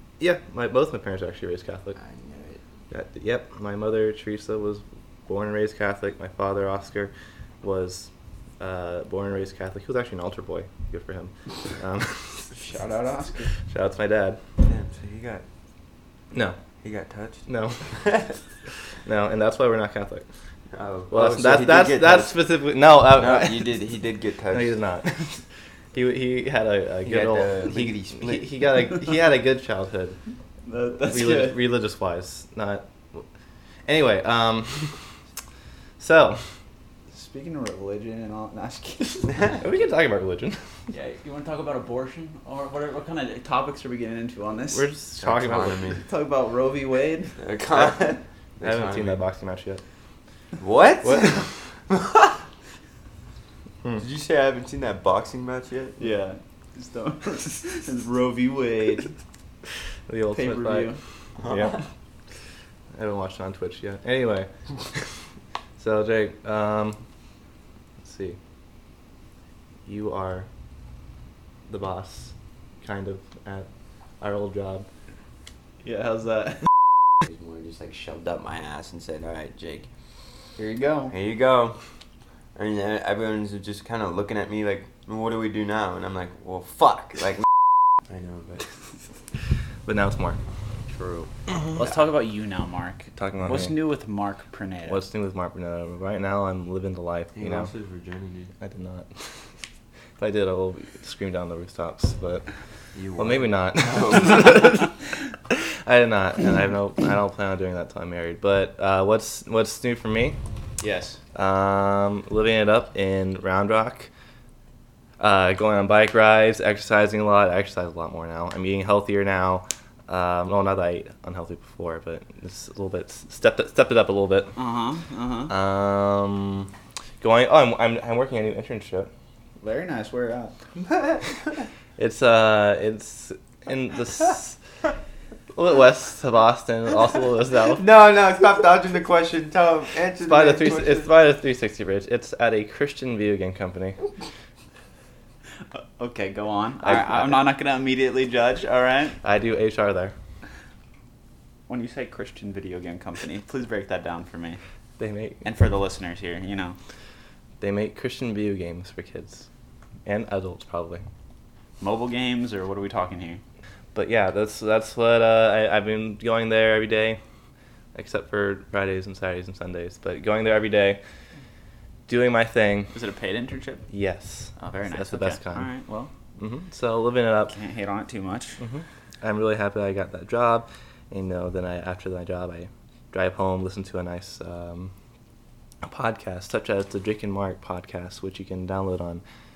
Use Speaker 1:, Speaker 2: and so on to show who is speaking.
Speaker 1: Yeah, my both my parents are actually raised Catholic.
Speaker 2: I knew it.
Speaker 1: Yeah, th- yep, my mother Teresa was born and raised Catholic. My father Oscar was uh, born and raised Catholic. He was actually an altar boy. Good for him. Um,
Speaker 3: Shout out Oscar.
Speaker 1: shout out to my dad.
Speaker 2: Damn. So he got
Speaker 1: No,
Speaker 2: he got touched.
Speaker 1: no, no, and that's why we're not Catholic.
Speaker 2: Oh.
Speaker 1: Well,
Speaker 2: oh,
Speaker 1: that's
Speaker 2: so he
Speaker 1: that's
Speaker 2: did
Speaker 1: that's,
Speaker 2: get
Speaker 1: that's
Speaker 2: touched.
Speaker 1: specifically no. Uh,
Speaker 2: No, you did. He did get touched.
Speaker 1: No, he did not. He he had a, a
Speaker 2: He
Speaker 1: good
Speaker 2: got the
Speaker 1: old he,
Speaker 2: lickety
Speaker 1: he,
Speaker 2: split.
Speaker 1: he got a he had a good childhood,
Speaker 3: That- that's
Speaker 1: Reli-
Speaker 3: good.
Speaker 1: religious wise. Not anyway. Um, so
Speaker 3: Speaking of religion and all, no, I'm just kidding.
Speaker 1: we can talk about religion.
Speaker 3: yeah. You want to talk about abortion or what? Are, what kind of topics are we getting into on this?
Speaker 1: We're just talking about.
Speaker 2: Autonomy.
Speaker 3: talk about Roe v. Wade.
Speaker 2: Uh, con-
Speaker 1: I haven't seen
Speaker 2: economy.
Speaker 1: that boxing match yet.
Speaker 2: What?
Speaker 1: What? Hmm.
Speaker 2: Did you say I haven't seen that boxing match yet?
Speaker 3: Yeah. Just don't. it's Roe v. Wade.
Speaker 1: The old
Speaker 3: Pay
Speaker 1: Smith
Speaker 3: per view.
Speaker 1: fight. Yeah. I haven't watched it on Twitch yet. Anyway, so Jake, um, let's see. You are the boss, kind of, at our old job.
Speaker 3: Yeah. How's that?
Speaker 2: It was more just like shoved up my ass and said, "All right, Jake,
Speaker 3: Here you go.
Speaker 2: here you go." And then everyone's just kind of looking at me like, "Well, "What do we do now?" And I'm like, "Well, fuck!" Like, I know, but
Speaker 1: But now it's Mark.
Speaker 3: True. Let's talk about you now, Mark.
Speaker 1: Talking about
Speaker 3: What's
Speaker 1: me.
Speaker 3: new with Mark Pernada?
Speaker 1: What's new with Mark Bernardo? Right now, I'm living the life. You know,
Speaker 2: his virginity.
Speaker 1: I did not. if I did, I will scream down the rooftops. But
Speaker 2: You
Speaker 1: well, maybe not.
Speaker 2: No.
Speaker 1: I did not, and I have no. I don't plan on doing that till I'm married. But uh, what's what's new for me?
Speaker 3: Yes.
Speaker 1: Um, living it up in Round Rock. Uh, going on bike rides, exercising a lot. I exercise a lot more now. I'm eating healthier now. Um, well, not that I ate unhealthy before, but just a little bit stepped it, stepped it up a little bit.
Speaker 3: Uh huh. Uh huh.
Speaker 1: Um, going. Oh, I'm, I'm I'm working a new internship.
Speaker 3: Very nice. Where at?
Speaker 1: It's uh, it's in the s- a little west of Boston, also a little south.
Speaker 2: No, no, stop dodging the question. Tell him answer
Speaker 1: It's by the
Speaker 2: damn
Speaker 1: three.
Speaker 2: question.
Speaker 1: It's by the 360 bridge. It's at a Christian video game company.
Speaker 3: Uh, Okay, go on.
Speaker 1: I-
Speaker 3: All right, I'm not, not going to immediately judge, all right?
Speaker 1: I do HR there.
Speaker 3: When you say Christian video game company, please break that down for me.
Speaker 1: They make
Speaker 3: And for the listeners here, you know,
Speaker 1: they make Christian video games for kids and adults probably.
Speaker 3: mobile games or what are we talking here?
Speaker 1: But yeah, that's that's what uh, I, I've been going there every day, except for Fridays and Saturdays and Sundays. But going there every day, doing my thing.
Speaker 3: Is it a paid internship?
Speaker 1: Yes.
Speaker 3: Oh, very
Speaker 1: So
Speaker 3: nice.
Speaker 1: That's the
Speaker 3: Okay.
Speaker 1: best kind.
Speaker 3: All right. Well,
Speaker 1: hmm So living it up.
Speaker 3: can't hate on it too much.
Speaker 1: hmm I'm really happy I got that job. You know, then I after my job, I drive home, listen to a nice um, podcast, such as the Drake and Mark podcast, which you can download on